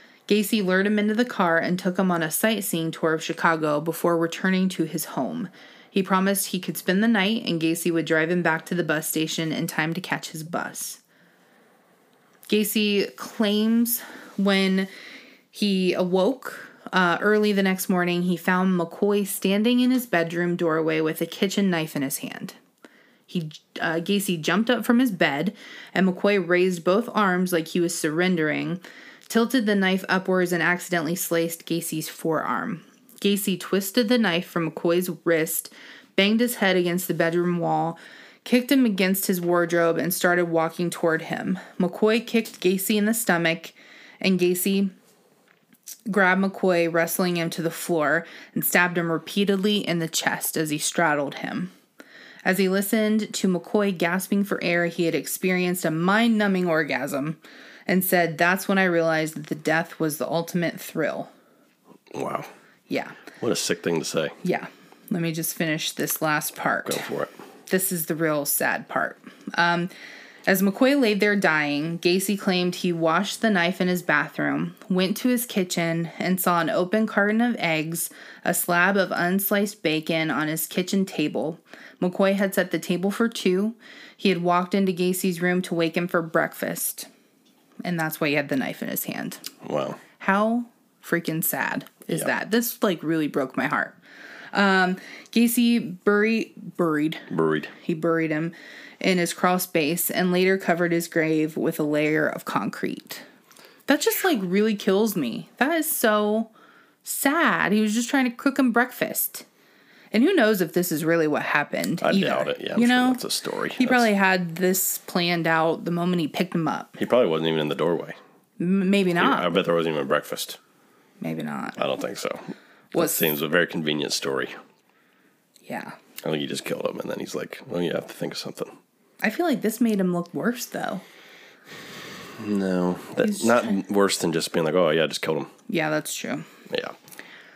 Gacy lured him into the car and took him on a sightseeing tour of Chicago before returning to his home. He promised he could spend the night and Gacy would drive him back to the bus station in time to catch his bus. Gacy claims when he awoke uh, early the next morning, he found McCoy standing in his bedroom doorway with a kitchen knife in his hand. He uh, Gacy jumped up from his bed, and McCoy raised both arms like he was surrendering, tilted the knife upwards, and accidentally sliced Gacy's forearm. Gacy twisted the knife from McCoy's wrist, banged his head against the bedroom wall, kicked him against his wardrobe, and started walking toward him. McCoy kicked Gacy in the stomach, and Gacy grabbed McCoy, wrestling him to the floor, and stabbed him repeatedly in the chest as he straddled him. As he listened to McCoy gasping for air, he had experienced a mind numbing orgasm and said, That's when I realized that the death was the ultimate thrill. Wow, Yeah. what a sick thing to say. Yeah. Let me just finish this last part. Go for it. This is the real sad part. Um, as McCoy laid there dying, Gacy claimed he washed the knife in his bathroom, went to his kitchen, and saw an open carton of eggs, a slab of unsliced bacon on his kitchen table. McCoy had set the table for two. He had walked into Gacy's room to wake him for breakfast. And that's why he had the knife in his hand. Wow. How freaking sad is Yeah. that? This like really broke my heart. Um, Gacy buried buried Buried. he buried him in his crawl space and later covered his grave with a layer of concrete. That just like really kills me. That is so sad. He was just trying to cook him breakfast. And who knows if this is really what happened? I either. doubt it. Yeah, I'm you sure know, that's a story. he That's- probably had this planned out the moment he picked him up. He probably wasn't even in the doorway. M- maybe not. I bet there wasn't even breakfast. Maybe not. I don't think so. That seems a very convenient story. Yeah. I think he just killed him, and then he's like, "Well, you have to think of something." I feel like this made him look worse though. No, that's not trying- worse than just being like, "Oh yeah, I just killed him." Yeah, that's true. Yeah.